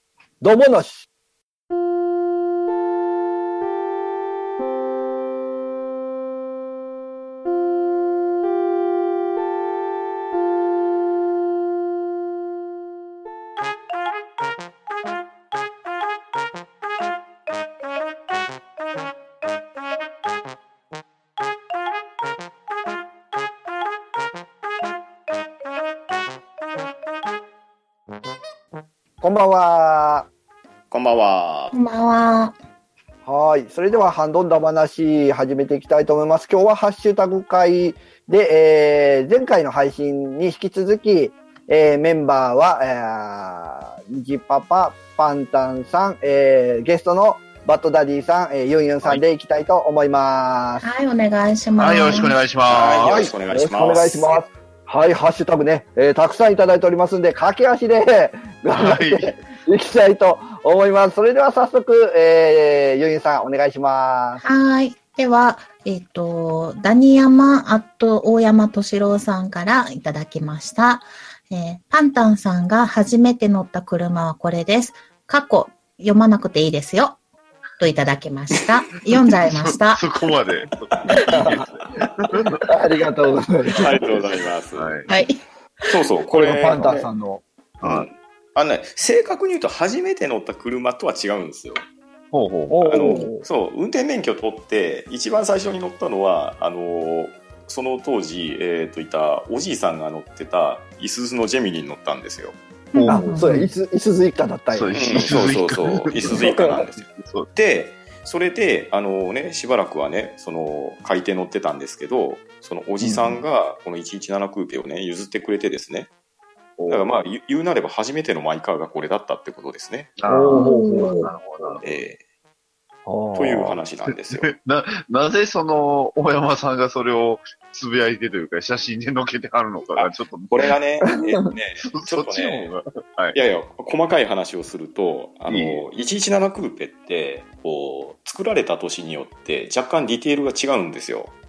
どうもなし。こんばんは。こんばんはこ。んばんは。はい。それでは、ハンドンダ話、始めていきたいと思います。今日はハッシュタグ会で、えー前回の配信に引き続き、えーメンバーは、えー、ニジパパ、パンタンさん、えーゲストのバッドダディさん、えーユンユンさんでいきたいと思います。はい、お願いします。はい、よろしくお願いしはまいす。よろしくお願いしますよろくお願いします。はい、ハッシュタグね、えーたくさんいただいておりますんで、駆け足で、頑張はっい、ていきたいと思います。それでは早速、えー、ユンユンさん、お願いします。はい。では、えっ、と、ダニヤマアット大山敏郎さんからいただきました。えーパンタンさんが初めて乗った車はこれです。過去、読まなくていいですよ。といただきま した。読んじゃいました。そ こまで。 ありがとうございます。ありがとうございます。はい。はい。そうそう、ここれ。れがパンタンさんの。うはんあのね、正確に言うと初めて乗った車とは違うんですよ。ほうほおあーのそう運転免許取って一番最初に乗ったのはあのその当時、えー、といたおじいさんが乗ってたいすゞのジェミニに乗ったんですよ。うんあ、そうや、いす、いすず一家だったそよう。ですそうそうそういすゞイカなんですよ。う。そう。でそれであの、ね、しばらくはねその買い手乗ってたんですけどそのおじさんがこの117クーペをね譲ってくれてですねだからまあ言う言うなれば初めてのマイカーがこれだったってことですね。あーおなるほど。えーおという話なんですよ。な、なぜその、大山さんがそれをつぶやいてというか、写真で載っけてはるのかが、ちょっと、これがね、えーとねそちょそっっとね ちの方が。いやいや、細かい話をすると、あの、いい117クーペって、こう、作られた年によって若干ディテールが違うんですよ。